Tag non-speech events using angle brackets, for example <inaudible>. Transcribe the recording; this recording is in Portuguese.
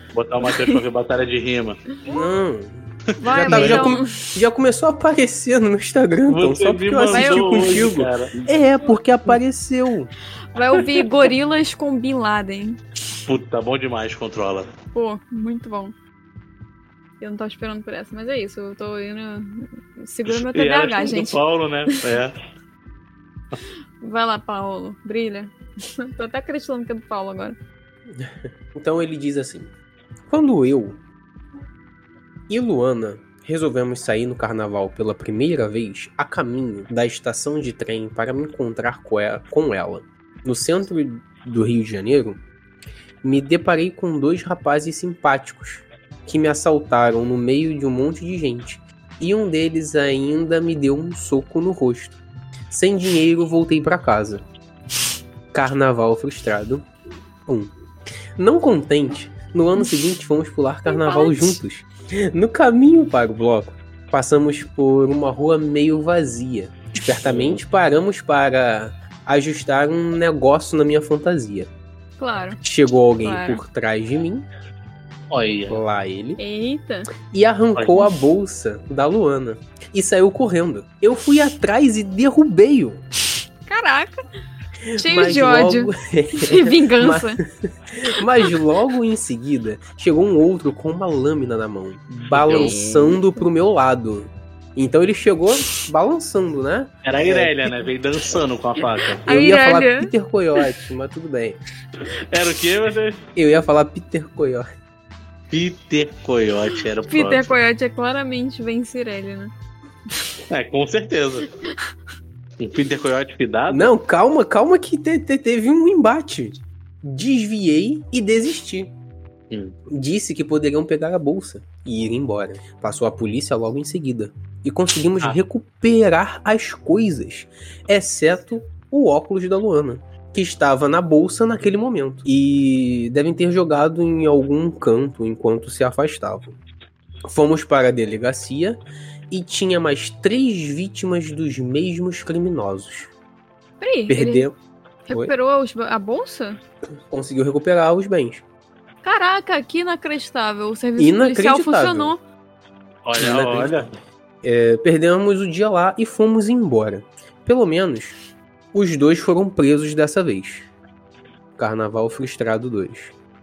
Botar o Matheus pra ver batalha de rima. Não. Vai, Já tá- já Vitão. Já começou a aparecer no meu Instagram, então, Você só me porque eu mandou assisti hoje, contigo. cara. É, porque apareceu. Vai ouvir gorilas com Bin Laden. Puta, bom demais, controla. Pô, muito bom. Eu não tava esperando por essa, mas é isso. Eu tô indo. Segura meu E era TDAH, tudo gente. Paulo, né? É. Vai lá, Paulo. Brilha. <laughs> tô até acreditando que é do Paulo agora. Então ele diz assim: Quando eu e Luana resolvemos sair no carnaval pela primeira vez a caminho da estação de trem para me encontrar co- com ela no centro do Rio de Janeiro, me deparei com dois rapazes simpáticos que me assaltaram no meio de um monte de gente e um deles ainda me deu um soco no rosto. Sem dinheiro, voltei para casa. Carnaval frustrado. 1. Um. Não contente, no ano seguinte fomos pular carnaval Empate. juntos. No caminho para o bloco, passamos por uma rua meio vazia. Espertamente paramos para ajustar um negócio na minha fantasia. Claro. Chegou alguém Claro. por trás de mim, Olha. lá ele, Eita. e arrancou a bolsa da Luana e saiu correndo. Eu fui atrás e derrubei-o. Caraca. Cheio mas de ódio <laughs> logo- e vingança. mas logo em seguida, chegou um outro com uma lâmina na mão, balançando pro meu lado. Então ele chegou balançando, né? Era a Irélia, né? Veio dançando com a faca. A Eu ia falar Irélia. Peter Coyote, mas tudo bem. Era o quê, Matheus? Eu ia falar Peter Coyote. Peter Coyote era o Peter próximo. Coyote é claramente vencer ele, né? É, com certeza. Um Peter Coyote fidado? Não, calma, calma que te- te- teve um embate. Desviei e desisti. Hum. Disse que poderiam pegar a bolsa e ir embora. Passou a polícia logo em seguida. E conseguimos Ah. recuperar as coisas, exceto o óculos da Luana, que estava na bolsa naquele momento. E devem ter jogado em algum canto enquanto se afastavam. Fomos para a delegacia e tinha mais três vítimas dos mesmos criminosos. Peraí. Ele Perdeu, recuperou os- a bolsa? conseguiu recuperar os bens. Caraca, que inacreditável. O serviço policial Inacreditável. funcionou. Olha, Não olha. É, perdemos o dia lá e fomos embora. Pelo menos, os dois foram presos dessa vez. Carnaval Frustrado 2.